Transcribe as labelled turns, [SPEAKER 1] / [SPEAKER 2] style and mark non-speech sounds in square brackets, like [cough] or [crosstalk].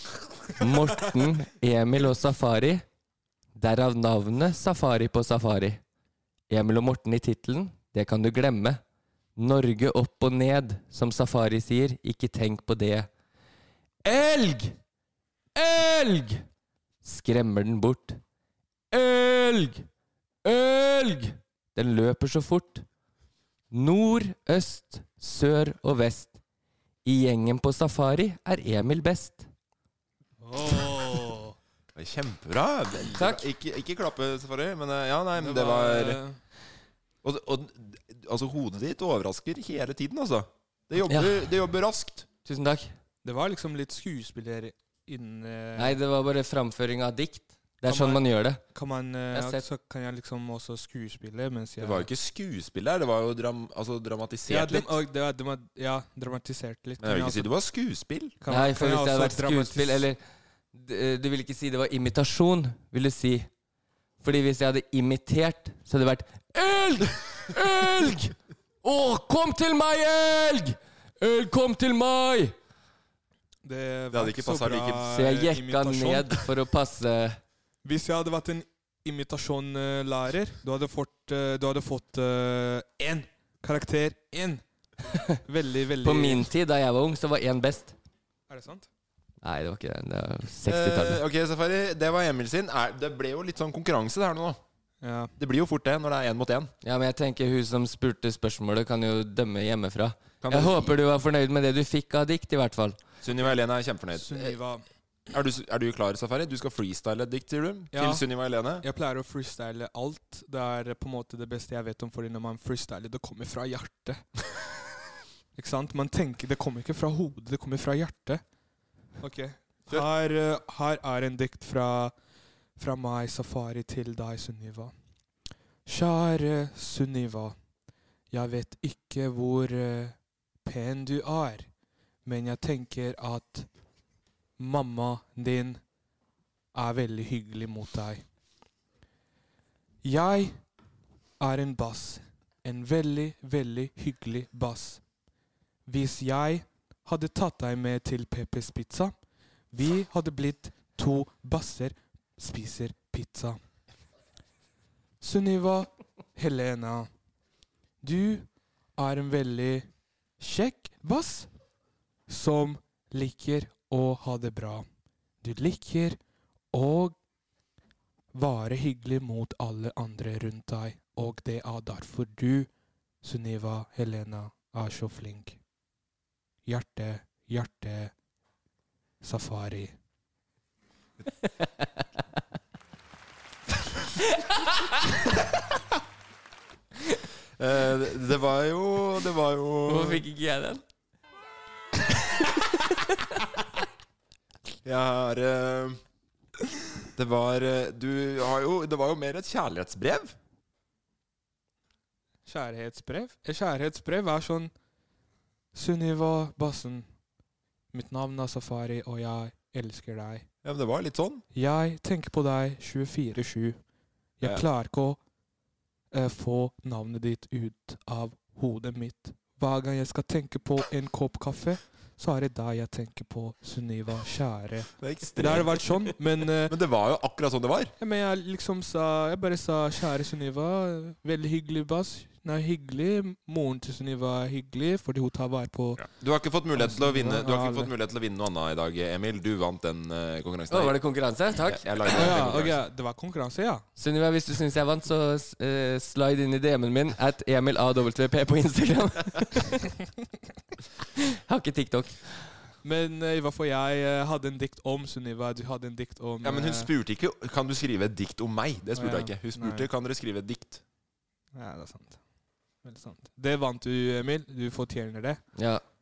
[SPEAKER 1] Morten, Emil og Safari. Derav navnet Safari på safari. Emil og Morten i tittelen, det kan du glemme. Norge opp og ned, som Safari sier, ikke tenk på det. Elg! Elg! Skremmer den bort. Elg! Elg! Den løper så fort. Nord, øst, sør og vest. I gjengen på safari er Emil best.
[SPEAKER 2] Åh.
[SPEAKER 3] Det er Kjempebra. Veldig bra.
[SPEAKER 1] Takk.
[SPEAKER 3] Ikke, ikke klappe, Safari, men eh, ja, nei, men
[SPEAKER 2] Det
[SPEAKER 3] det
[SPEAKER 2] var- eh,
[SPEAKER 3] var Og, og altså, hodet ditt overrasker hele tiden, altså. Det jobber, det jobber raskt.
[SPEAKER 1] Tusen takk.
[SPEAKER 2] Det var liksom litt skuespiller eh, inne
[SPEAKER 1] Nei, det var bare framføring av dikt. Det er
[SPEAKER 2] Kan
[SPEAKER 1] sånn
[SPEAKER 2] man-
[SPEAKER 1] man gjør det.
[SPEAKER 2] Kan man, eh,
[SPEAKER 1] Jeg har sett-
[SPEAKER 2] så kan jeg liksom også skuespille mens jeg
[SPEAKER 3] Det var jo ikke skuespill der, det var jo dram, altså, dramatisert
[SPEAKER 2] ja, dem-
[SPEAKER 3] litt.
[SPEAKER 2] og det var, dem var- ja, dramatisert litt. altså,
[SPEAKER 3] Men jeg vil ikke si det var skuespill.
[SPEAKER 2] Kan-
[SPEAKER 1] Nei,
[SPEAKER 2] kan
[SPEAKER 1] for
[SPEAKER 2] jeg
[SPEAKER 1] hvis det hadde vært
[SPEAKER 2] også dramatis-
[SPEAKER 1] skuespill Eller d- eh, du vil ikke si det var imitasjon, vil du si. Fordi hvis jeg hadde imitert, så hadde det vært Elg! Elg! Å, kom til meg, elg! Elg, kom til meg!
[SPEAKER 3] Det
[SPEAKER 2] Det,
[SPEAKER 3] hadde ikke passet like-
[SPEAKER 1] Så jeg jekka ned for å passe
[SPEAKER 2] Hvis jeg hadde vært en imitasjonlærer, du hadde fått eh, Du hadde fått eh, én karakter.
[SPEAKER 1] [laughs]
[SPEAKER 2] Én! Veldig, veldig
[SPEAKER 1] På min tid, da jeg var ung, så var én best.
[SPEAKER 2] Er det sant?
[SPEAKER 1] Nei, det var ikke det. Det var 60-tallet.
[SPEAKER 3] Eh, ok, Safari, det var Emil sin. Er, det ble jo litt sånn konkurranse det her nå. da. Det blir jo fort det når det er én mot én.
[SPEAKER 1] Ja, men jeg tenker hun som spurte spørsmålet, kan jo dømme hjemmefra.
[SPEAKER 3] Kan
[SPEAKER 1] Jeg
[SPEAKER 3] du-
[SPEAKER 1] håper du var fornøyd med det du fikk av dikt, i hvert fall.
[SPEAKER 3] Sunniva Helene er kjempefornøyd.
[SPEAKER 2] Sunniva.
[SPEAKER 3] Eh, Er, du, er du klar, Safari? Du skal freestyle et dikt til du?
[SPEAKER 2] Ja.
[SPEAKER 3] Til Sunniva Helene?
[SPEAKER 2] Jeg pleier å freestyle alt. Det er på en måte det beste jeg vet om, fordi når man freestyler, det kommer fra hjertet. ikke sant? Man tenker Det kommer ikke fra hodet, det kommer fra hjertet. Ok. Her, eh, her er en dikt fra, fra meg, Safari, til deg, Sunniva. Kjære Sunniva. Jeg vet ikke hvor eh, pen du er, men jeg tenker at mamma din er veldig hyggelig mot deg. Jeg er en bass. En veldig, veldig hyggelig bass. Hvis jeg hadde tatt deg med til Peppers Pizza, vi hadde blitt to basser spiser pizza. Sunniva Helena, du er en veldig kjekk bass som liker å ha det bra. Du liker å være hyggelig mot alle andre rundt deg, og det er derfor du, Sunniva Helena, er så flink. Hjerte, hjerte, safari.
[SPEAKER 3] Eh, det- det var jo Det var jo
[SPEAKER 1] Hvorfor fikk ikke jeg den?
[SPEAKER 3] Jeg har eh, Det var eh, Du har jo Det var jo mer et kjærlighetsbrev.
[SPEAKER 2] Kjærhetsbrev? Et kjærhetsbrev er sånn Sunniva Bassen, mitt navn er Safari, og jeg elsker deg.
[SPEAKER 3] Ja, men Det var litt sånn.
[SPEAKER 2] Jeg tenker på deg 24-7. Jeg
[SPEAKER 3] Ja.
[SPEAKER 2] klarer ikke å eh, få navnet ditt ut av hodet mitt. Hver gang jeg skal tenke på en kopp kaffe, så er det deg jeg tenker på, Sunniva, kjære.
[SPEAKER 3] Det er ekstremt.
[SPEAKER 2] Det har vært sånn, men eh,
[SPEAKER 3] Men det var jo akkurat sånn det var.
[SPEAKER 2] ja, men jeg liksom sa Jeg bare sa 'kjære Sunniva', veldig hyggelig bass. Nei, hyggelig. Moren til Sunniva er hyggelig, fordi hun tar vare på
[SPEAKER 3] Du har ikke fått mulighet til å vinne Du har
[SPEAKER 2] Ja,
[SPEAKER 3] ikke fått
[SPEAKER 2] det-
[SPEAKER 3] mulighet til å vinne noe annet i dag, Emil. Du vant den eh, konkurransen.
[SPEAKER 1] Å, var det konkurranse? Takk.
[SPEAKER 3] Jeg, jeg lagde
[SPEAKER 2] Å
[SPEAKER 3] en
[SPEAKER 2] ja,
[SPEAKER 3] konkurranse.
[SPEAKER 2] ok, Det var konkurranse, ja.
[SPEAKER 1] Sunniva, hvis du syns jeg vant, så eh, slide inn i DM-en min at EmilAWP på Instagram. [laughs] jeg har ikke TikTok.
[SPEAKER 2] Men eh, i hvert fall jeg eh, hadde en dikt om Sunniva. Du hadde en dikt om
[SPEAKER 3] Ja, Men hun
[SPEAKER 2] eh,
[SPEAKER 3] spurte ikke Kan du skrive et dikt om meg. Det spurte
[SPEAKER 2] Å, ja.
[SPEAKER 3] jeg ikke. Hun spurte
[SPEAKER 2] Nei.
[SPEAKER 3] kan dere skrive et dikt.
[SPEAKER 2] Ja, det er sant. Veldig sant. Det vant du, Emil. Du fortjener det.
[SPEAKER 1] Ja.